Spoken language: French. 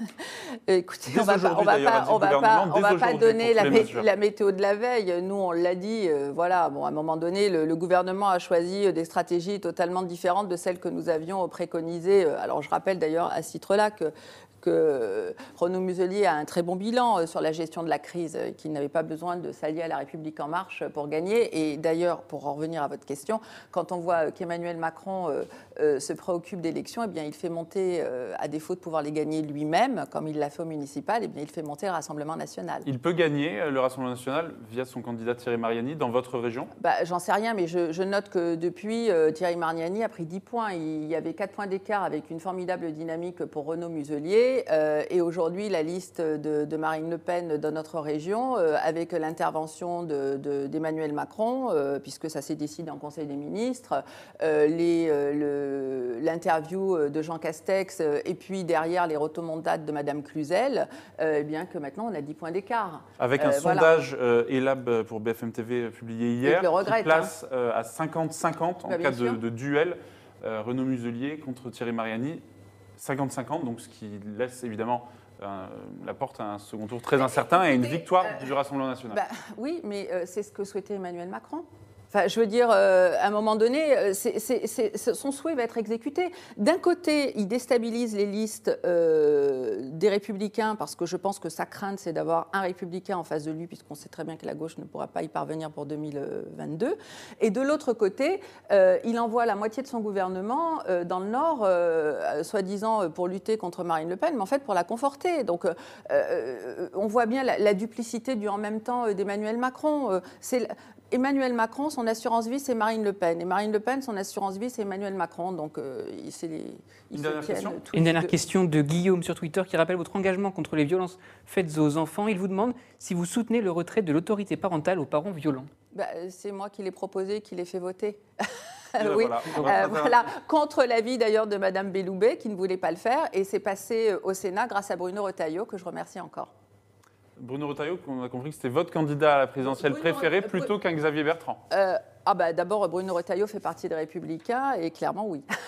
Écoutez, on ne va pas, on va pas, on va pas, donner la, météo de la veille. Nous, on l'a dit. Euh, voilà. Bon, à un moment donné, le, gouvernement a choisi euh, des stratégies totalement différentes de celles que nous avions préconisées. Alors, je rappelle d'ailleurs à ce titre-là que que Renaud Muselier a un très bon bilan euh, sur la gestion de la crise, euh, qu'il n'avait pas besoin de s'allier à la République en marche pour gagner. Et d'ailleurs, pour en revenir à votre question, quand on voit qu'Emmanuel Macron euh, se préoccupe d'élections, eh bien, il fait monter, à défaut de pouvoir les gagner lui-même, comme il l'a fait au municipal, eh bien, il fait monter le Rassemblement national. Il peut gagner le Rassemblement national via son candidat Thierry Mariani dans votre région? Bah, J'en sais rien, mais je, note que depuis, Thierry Mariani a pris 10 points. Il y avait 4 points d'écart avec une formidable dynamique pour Renaud Muselier. Euh, et aujourd'hui, la liste de, Marine Le Pen dans notre région, euh, avec l'intervention d'Emmanuel Macron, euh, puisque ça s'est décidé en Conseil des ministres, l'interview de Jean Castex, et puis derrière les rotomondades de Madame Cluzel, eh bien que maintenant on a 10 points d'écart. Avec un sondage ELAB pour BFM TV publié hier, qui hein. place à 50-50 en bah, cas de, de, duel Renaud Muselier contre Thierry Mariani 50-50, donc ce qui laisse évidemment euh, la porte à un second tour très incertain et une victoire euh, du Rassemblement national. Bah, oui, mais euh, c'est ce que souhaitait Emmanuel Macron. Je veux dire, euh, à un moment donné, euh, son souhait va être exécuté. D'un côté, il déstabilise les listes euh, des républicains, parce que je pense que sa crainte, c'est d'avoir un républicain en face de lui, puisqu'on sait très bien que la gauche ne pourra pas y parvenir pour 2022. Et de l'autre côté, il envoie la moitié de son gouvernement dans le Nord, soi-disant pour lutter contre Marine Le Pen, mais en fait pour la conforter. Donc, on voit bien la, duplicité du en même temps d'Emmanuel Macron. Emmanuel Macron, son assurance vie, c'est Marine Le Pen. Et Marine Le Pen, son assurance vie, c'est Emmanuel Macron. Donc, euh, les, Une dernière question Une dernière question de Guillaume sur Twitter qui rappelle votre engagement contre les violences faites aux enfants. Il vous demande si vous soutenez le retrait de l'autorité parentale aux parents violents. Bah, c'est moi qui l'ai proposé, qui l'ai fait voter. oui, voilà, euh, voilà. contre l'avis d'ailleurs de Madame Belloubet qui ne voulait pas le faire. Et c'est passé euh, au Sénat grâce à Bruno Retailleau, que je remercie encore. Bruno Retailleau, on a compris que c'était votre candidat à la présidentielle préféré plutôt qu'un Xavier Bertrand. Euh, ah bah, D'abord, Bruno Retailleau fait partie des Républicains et clairement, oui.